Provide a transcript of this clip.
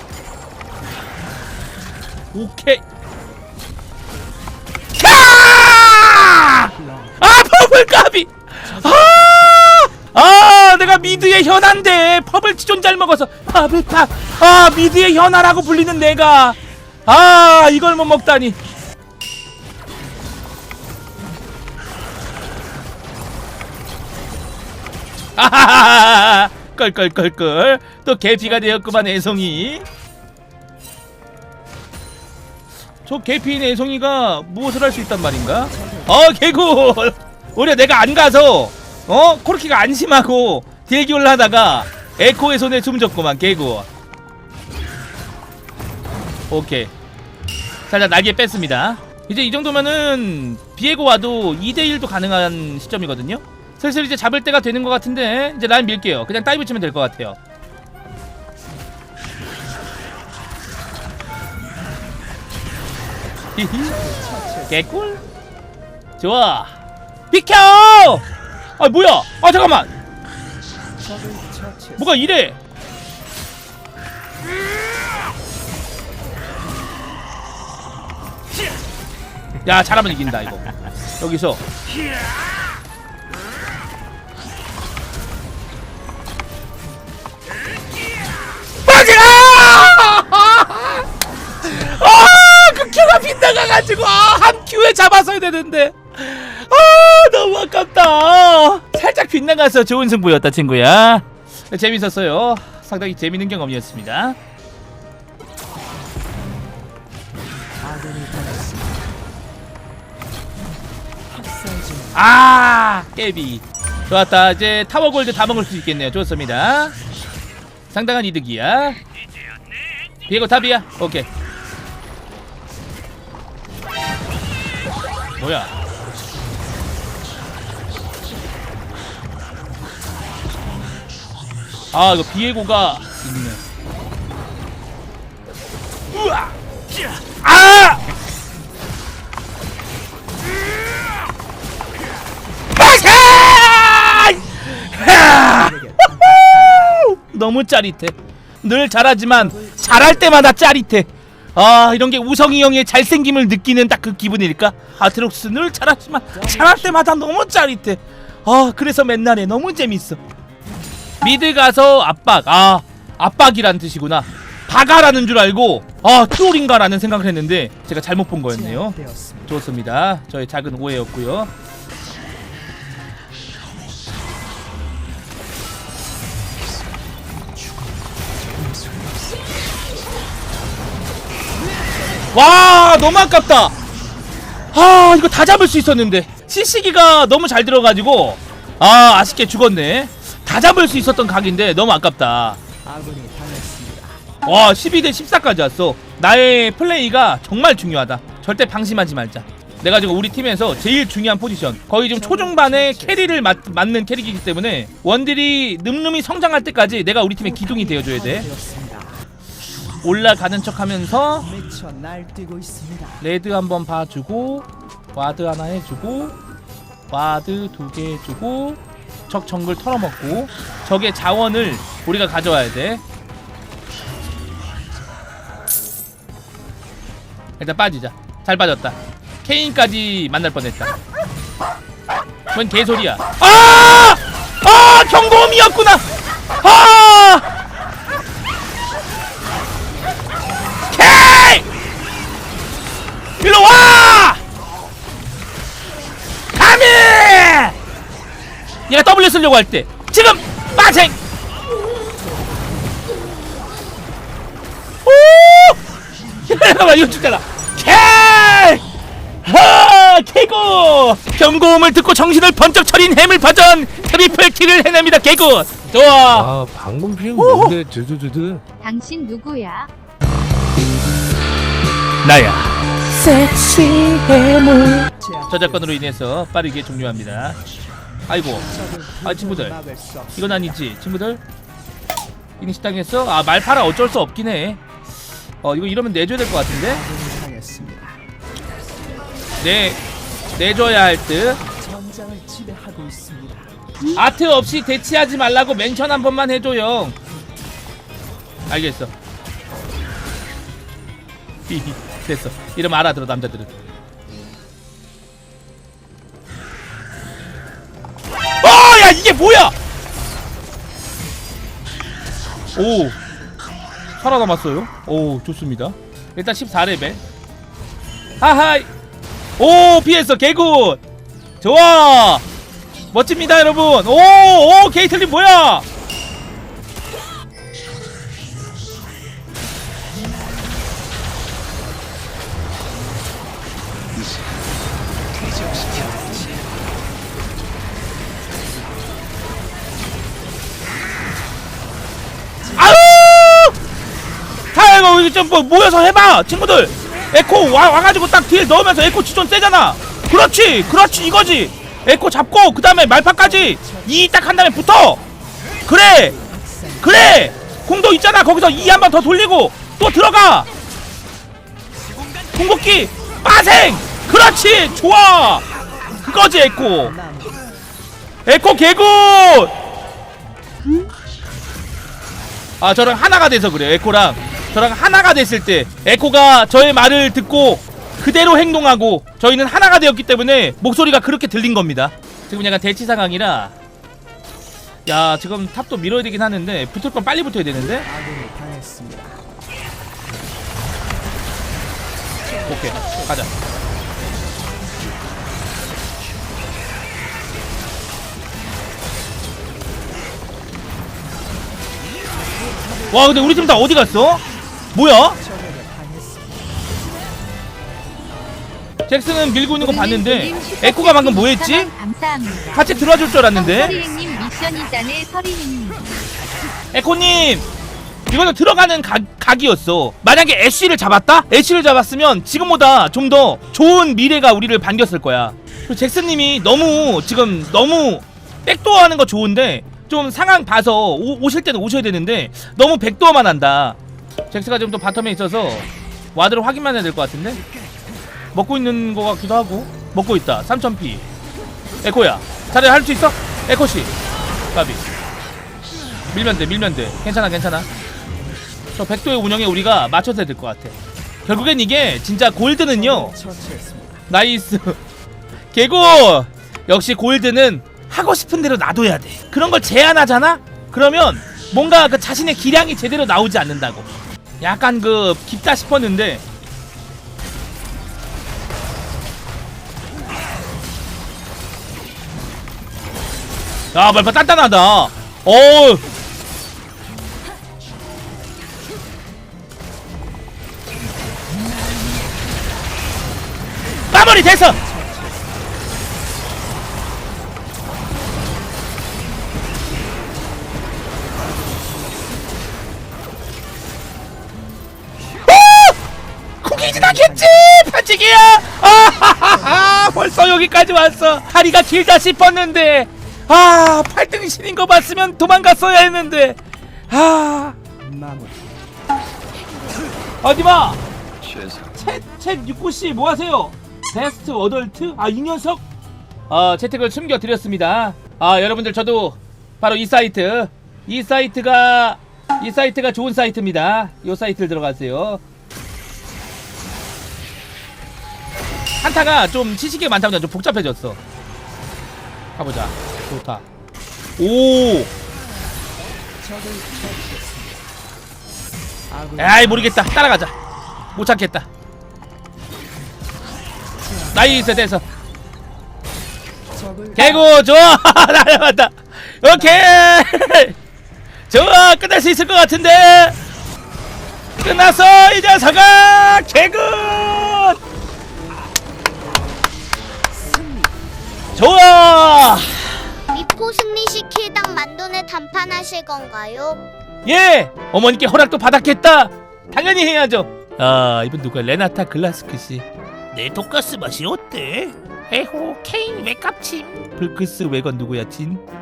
오케이. 내가 미드의 현아인데 퍼블 지존 잘 먹어서 퍼블팝 아 미드의 현아라고 불리는 내가. 아 이걸 못 먹다니. 아하하하 껄껄껄껄. 또 개피가 되었구만 애송이. 저 개피인 애송이가 무엇을 할 수 있단 말인가? 어 개굴. 오히려 내가 안 가서 어? 코르키가 안심하고 딜기를 하다가 에코의 손에 숨졌구만 개굴 오케이. 살짝 날개 뺐습니다. 이제 이 정도면은 비에고 와도 2대1도 가능한 시점이거든요. 슬슬 이제 잡을 때가 되는 것 같은데 이제 라인 밀게요. 그냥 다이브 치면 될 것 같아요. 개꿀. 좋아. 비켜 아 뭐야? 아 잠깐만. 뭐가 이래? 야 잘하면 이긴다 이거. 여기서. 빠지라 아그 큐가 빗나가가지고 아, 한 큐에 잡았어야 되는데. 아 너무 아깝다. 살짝 빗나가서 좋은 승부였다 친구야. 재밌었어요. 상당히 재밌는 경험이었습니다. 아 깨비. 좋았다. 이제 타워 골드 다 먹을 수 있겠네요. 좋습니다. 상당한 이득이야. 비에고 탑이야? 오케이. 뭐야 아 이거 비에고가 있네 우와 아! 너무 짜릿해. 늘 잘하지만 잘할 때마다 짜릿해. 아 이런 게 우성이 형의 잘생김을 느끼는 딱 그 기분일까? 아트록스 늘 잘하지만 잘할 때마다 너무 짜릿해. 아 그래서 맨날 해 너무 재밌어. 미드 가서 압박. 아 압박이란 뜻이구나. 박아라는 줄 알고 아 트롤인가라는 생각을 했는데 제가 잘못 본 거였네요. 좋습니다. 저의 작은 오해였고요. 와 너무 아깝다. 아 이거 다 잡을 수 있었는데. CC기가 너무 잘 들어가지고. 아 아쉽게 죽었네 다 잡을 수 있었던 각인데 너무 아깝다. 와 12대 14까지 왔어. 나의 플레이가 정말 중요하다. 절대 방심하지 말자. 내가 지금 우리 팀에서 제일 중요한 포지션. 거의 지금 초중반에 캐리를 맡, 맡는 캐릭이기 때문에 원딜이 늠름히 성장할 때까지 내가 우리 팀의 기둥이 되어줘야 돼. 올라가는 척 하면서 미쳐 날뛰고 있습니다. 레드 한번 봐주고 와드 하나 해주고 와드 두 개 해주고 적 정글 털어먹고 적의 자원을 우리가 가져와야 돼. 일단 빠지자. 잘 빠졌다. 케인까지 만날 뻔했다. 뭔 개소리야. 아! 아! 경고음이었구나. 아! 얘가 W 쓰려고 할 때 지금 빠생! 오! 이거 죽잖아 케! 하! 개구! 경고음을 듣고 정신을 번쩍 차린 해물 파전 트리플 킬을 해냅니다 개구 좋아 아 방금 필요 뭔데 드드드드 당신 누구야? 나야 제압 저작권으로 인해서 빠르게 종료합니다 아이고. 아 친구들. 이건 아니지. 친구들. 인식당했어? 아 말파라 어쩔 수 없긴 해어 이거 이러면 내줘야 될 것 같은데. 내 내줘야 할듯. 아트 없이 대치하지 말라고 멘션 한 번만 해줘요. 알겠어. 됐어. 이러면 알아들어 남자들은 야 이게 뭐야? 오 살아남았어요? 오 좋습니다. 일단 14레벨. 하하이 오 피했어 개굿! 좋아! 멋집니다 여러분. 오오 게이틀린 뭐야 좀 뭐 모여서 해봐 친구들. 에코 와, 와가지고 딱 딜 넣으면서 에코 지존 세잖아. 그렇지 그렇지 이거지. 에코 잡고 그 다음에 말파까지 이 딱 한 다음에 붙어. 그래 그래. 공도 있잖아 거기서 이 한 번 더 돌리고 또 들어가. 궁극기 빠생! 그렇지 좋아. 그거지 에코. 남 에코 개굿! 아 저랑 하나가 돼서 그래요 에코랑 저랑 하나가 됐을 때 에코가 저의 말을 듣고 그대로 행동하고 저희는 하나가 되었기 때문에 목소리가 그렇게 들린 겁니다 지금 약간 대치 상황이라 야 지금 탑도 밀어야 되긴 하는데 붙을 건 빨리 붙어야 되는데. 오케이 가자 와 근데 우리 팀 다 어디 갔어? 뭐야? 잭슨은 밀고 있는 거 봤는데 에코가 방금 뭐 했지? 같이 들어와 줄 줄 알았는데 서리님. 에코님 이거는 들어가는 각, 각이었어 만약에 애쉬를 잡았다? 애쉬를 잡았으면 지금보다 좀 더 좋은 미래가 우리를 반겼을 거야 그리고 잭슨님이 너무 지금 너무 백도어 하는 거 좋은데 좀 상황 봐서 오, 오실 때는 오셔야 되는데 너무 백도어만 한다 잭스가 지금 또 바텀에 있어서 와드를 확인만 해야 될 것 같은데? 먹고 있는 거 같기도 하고. 먹고 있다. 3000p 에코야. 자리 할 수 있어? 에코씨. 까비. 밀면 돼 밀면 돼. 괜찮아 괜찮아. 저 백도의 운영에 우리가 맞춰서 해야 될 것 같아. 결국엔 이게 진짜 골드는요. 나이스. 개고! 역시 골드는 하고 싶은 대로 놔둬야 돼. 그런 걸 제한하잖아? 그러면 뭔가 그 자신의 기량이 제대로 나오지 않는다고 약간 그 깊다 싶었는데. 야 말파 단단하다. 어 마무리 됐어 벌써 여기까지 왔어. 다리가 길다 싶었는데. 아 8등 신인 거 봤으면 도망갔어야 했는데. 아 마무리. 어디봐? 챗챗 육구씨 뭐하세요? 베스트 어덜트? 아 이 녀석? 어 채택을 숨겨드렸습니다. 아 여러분들 저도 바로 이 사이트. 이 사이트가 이 사이트가 좋은 사이트입니다. 이 사이트를 들어가세요 한타가 좀 치식이 많다 보니까 좀 복잡해졌어. 가보자. 좋다. 오! 에이 모르겠다. 따라가자. 못 찾겠다. 나이스 됐어. 개구 좋아. 날아갔다. 오케이. 좋아. 끝낼 수 있을 것 같은데. 끝났어. 이 녀석아. 개구 좋아! 미포 승리시키당 만돈에 단판하실 건가요? 예! 어머니께 허락도 받았겠다! 당연히 해야죠! 아 이분 누가 레나타 글라스크 씨. 내 독가스 맛이 어때? 에호 케인 왜 깝침? 불크스 외건 누구야 진?